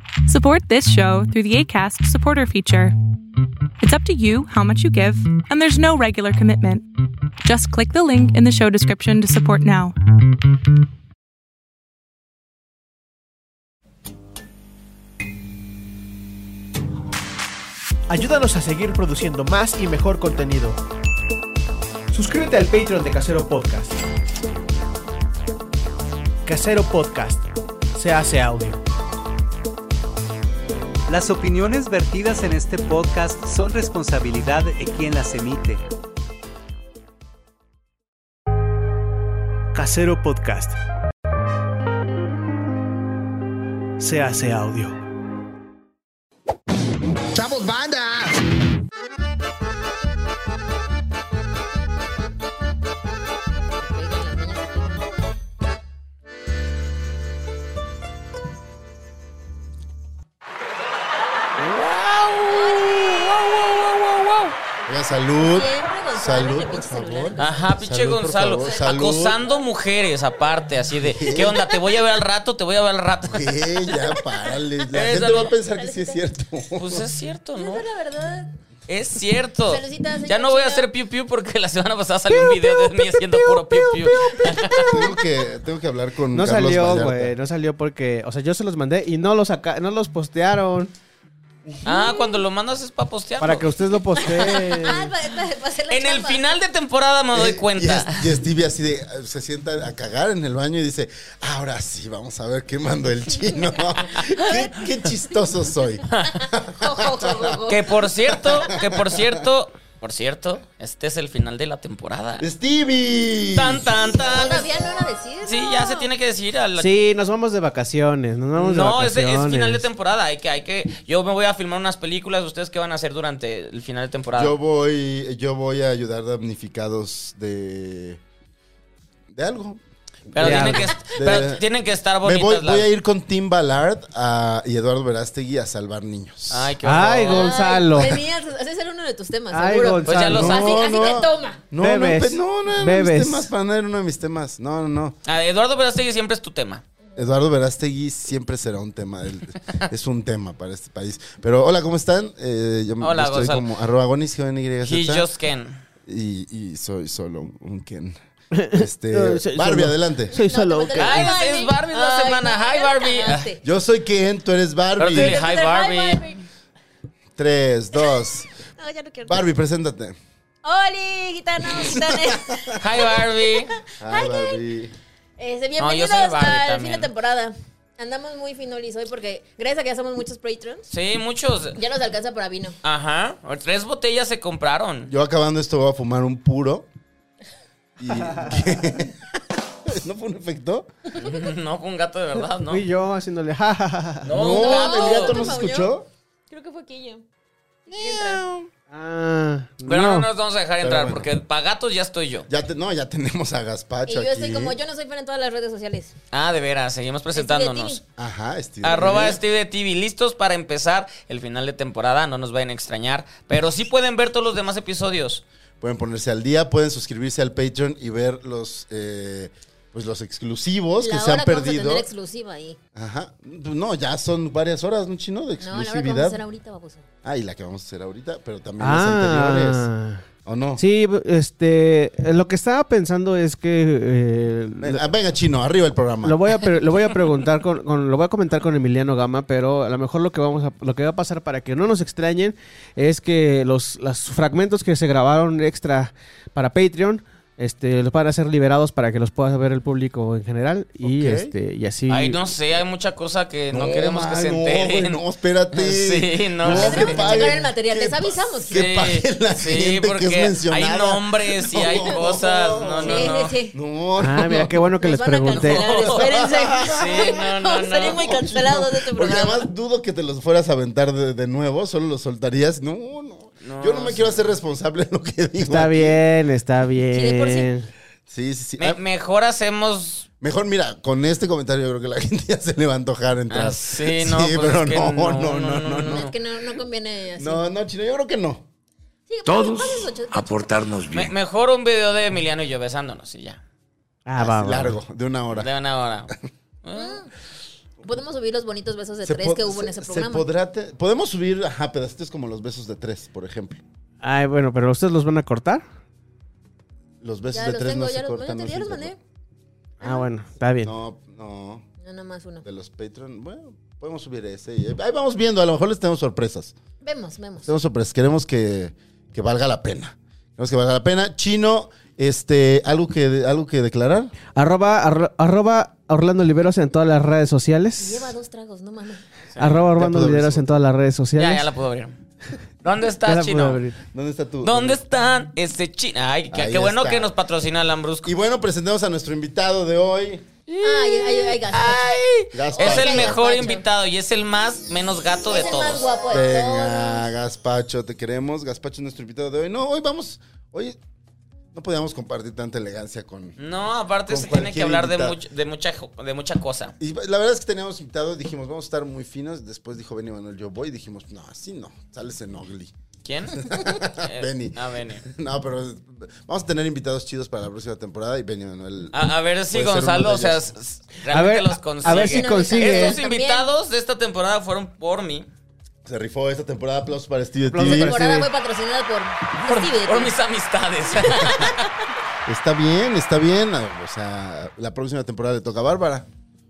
Support this show through the ACAST supporter feature. It's up to you how much you give, and there's no regular commitment. Just click the link in the show description to support now. Ayúdanos a seguir produciendo más y mejor contenido. Suscríbete al Patreon de Casero Podcast. Casero Podcast. Se hace audio. Las opiniones vertidas en este podcast son responsabilidad de quien las emite. Casero Podcast. Se hace audio. ¡Estamos banda! Oiga, salud. Siempre pues, Gonzalo Salud, le por pinche favor. celular. Ajá, pinche Salud, por Gonzalo. favor, salud. Acosando mujeres aparte, así de, ¿qué onda? Te voy a ver al rato, te voy a ver al rato. ¿Qué? Ya, párale. La Eh, gente salud. va a pensar que sí es cierto. Pues es cierto, ¿no? Esa es la verdad. Es cierto. Saludcita, señor Ya no voy a Chino. hacer piu piu porque la semana pasada salió un video de mí haciendo puro piu piu. tengo, que, tengo que hablar con No Carlos salió, Vallarta. güey. No salió porque. O sea, yo se los mandé y no los, saca- no los postearon. Ah, cuando lo mandas es para postear. Para que ustedes lo posteen. Ah, para, hacer la En el chamba. final de temporada me doy Eh, cuenta. Y, es- y Stevie así de, se sienta a cagar en el baño y dice, ahora sí, vamos a ver qué mandó el chino. ¿Qué, qué chistoso soy. Que por cierto, que por cierto, por cierto, este es el final de la temporada. ¡Stevie! Tan, tan, tan. Todavía no era decir. Sí, ya se tiene que decir a la Sí, nos vamos de vacaciones. Nos vamos de No, es, vacaciones. es final de temporada. Hay que, hay que. Yo me voy a filmar unas películas. ¿Ustedes qué van a hacer durante el final de temporada? Yo voy, yo voy a ayudar damnificados de. de algo. pero, de tienen algo. que, est- De- pero tienen que estar Me bonitas. voy, las- voy a ir con Tim Ballard a- y Eduardo Verástegui a salvar niños. Ay, qué Ay, horror. Gon- Gonzalo. Tenías, ese era uno de tus temas, Ay, seguro. Gonzalo. Pues ya lo Así, sabes. así de toma. No, Bebes. no, pe- no, no, no, Bebes. mis temas, para no era uno de mis temas. No, no, no. Ah, Eduardo Verástegui siempre es tu tema. Eduardo Verástegui siempre será un tema. del- es un tema para este país. Pero hola, ¿cómo están? Eh, yo me- Hola, estoy Gonzalo. como arroba gonis, GNYZ, He just can. y, y soy solo un- un Ken. Yo Este, soy Barbie, solo- adelante. Soy solo. No, te metas Ay, con es- es Barbie la Ay, semana. no, Hi, ya Barbie. cagaste. Yo soy Ken, tú eres Pero dile Barbie. hi, Hi, Barbie. Tres, dos. No, ya no quiero. Barbie, preséntate. Oli, gitanos, gitanes. Hi, Barbie. Ay, Barbie. Este, No, yo bienvenidos soy Barbie al fin también. de temporada. Andamos muy finolis hoy porque gracias a que ya somos muchos patrons, Sí, muchos. ya nos alcanza para vino. Ajá. Tres botellas se compraron. Yo acabando esto voy a fumar un puro. Y- ¿No fue un efecto? no, fue un gato de verdad, ¿no? Fui yo haciéndole ah, ja, ja, ja, ja. No, un No, gato. el gato no ¿Te se maulló? escuchó. Creo que fue Quillo. Ah, Pero no. no. nos vamos a dejar entrar bueno. porque para gatos ya estoy yo. Ya te- no, ya tenemos a Gaspacho Y yo aquí. estoy como yo no soy fan en todas las redes sociales. Ah, de veras, seguimos presentándonos. Ajá, Steve. Arroba Steve de TV, listos para empezar el final de temporada, no nos vayan a extrañar, pero sí pueden ver todos los demás episodios. Pueden ponerse al día, pueden suscribirse al Patreon y ver los eh, pues los exclusivos la que se han hora que vamos a perdido. tener exclusiva ahí. Ajá. No, ya son varias horas, ¿no, chino? De No, la hora que vamos a exclusividad. hacer ahorita, baboso. ah, y la que vamos a hacer ahorita, pero también las anteriores. Ah. ¿O no? Sí, este, lo que estaba pensando es que eh, lo- Venga, venga, chino, arriba el programa. lo voy a pre- lo voy a preguntar con, con- lo voy a comentar con Emiliano Gama, pero a lo mejor lo que vamos a, lo que va a pasar para que no nos extrañen es que los los fragmentos que se grabaron extra para Patreon este, los van a ser liberados para que los pueda ver el público en general y Ok. este y así Ay, no sé, hay mucha cosa que no, queremos que ma, se no, güey, enteren. No, espérate. Sí, no. que Tendremos que paguen. checar el material, les Que pa- avisamos. Que Sí, paguen la sí, gente que porque es mencionada. hay nombres y hay cosas, no, no, sí, no. sí, sí. No, no, Ah, mira, no. qué bueno que Nos les van a pregunté. cancelar, espérense. Sí, no, no, no. Sería muy cancelado de este Porque programa. además dudo que te los fueras a aventar de, de nuevo, solo los soltarías. No, no. Yo no me quiero hacer responsable de lo que digo. Está aquí. bien, está de por sí. bien. Sí, sí, sí. Me- Ah, mejor hacemos... mejor, mira, con este comentario yo creo que la gente ya se le va a antojar entrar. Ah, sí, no, pues pero es que no, no, no, no, no, no, no, no, no. Es que no, no conviene así. No, no, chino, yo creo que no. Sí, pasen- Todos pasen ocho- a Pues portarnos me- bien. mejor un video de Emiliano y yo besándonos y ya. Ah, Así va, va. largo, de una hora. De una hora. Ah. Podemos subir los bonitos besos de Se tres po- que hubo en se- ese se programa. podrá te- podemos subir ajá, pedacitos como los besos de tres, por ejemplo. Ay, bueno, pero ustedes los van a cortar. Los besos ya de los tres tengo, no ya se los, cortan. ya no se los mandé. cortan. Ah, bueno, está bien. No, no. No, nada más uno. De los Patreon. Bueno, podemos subir ese. y- Ahí vamos viendo. A lo mejor les tenemos sorpresas. Vemos, vemos. Tenemos sorpresas. Queremos que, que valga la pena. Queremos que valga la pena. Chino, este, algo que, algo que declarar. Arroba, arro- arroba Orlando Oliveros en todas las redes sociales. Lleva dos tragos, no mames. Arroba Orlando puedo abrir Oliveros su en todas las redes sociales. Ya, ya la puedo abrir. ¿Dónde Ya la estás, pude chino? abrir. ¿Dónde está tu? ¿Dónde están ese chino? Ay, qué, Ahí qué bueno está. que nos patrocina el Lambrusco. Y bueno, presentemos a nuestro invitado de hoy. Ay, ay, ay, gato. Gaspacho. Es el Ay, mejor Pacho. invitado y es el más menos gato de Es el más todos. guapo de todos. Venga, Gaspacho, te queremos. Gaspacho es nuestro invitado de hoy. No, hoy vamos. Hoy no podíamos compartir tanta elegancia con. No, aparte Con se tiene que cualquier hablar de, invitado. much- de, mucha, jo- de mucha cosa. Y la verdad es que teníamos invitados, dijimos, vamos a estar muy finos. Después dijo Benny Manuel, yo voy. Y dijimos, no, así no, sales en ugly. ¿Quién? Eh, Benny. Ah, Benny. No, pero vamos a tener invitados chidos para la próxima temporada. Y Benny Manuel. A, a ver si Puede ser Gonzalo, uno o sea, de s- s- realmente ver, los a consigue. ver si No, consigue. Estos invitados de esta temporada fueron por mí, Se rifó esta temporada. Aplausos para Steve Aplausos TV. para temporada Sí. fue patrocinada por por, Steve. por mis amistades. Está bien, está bien. O sea, la próxima temporada le toca a Bárbara.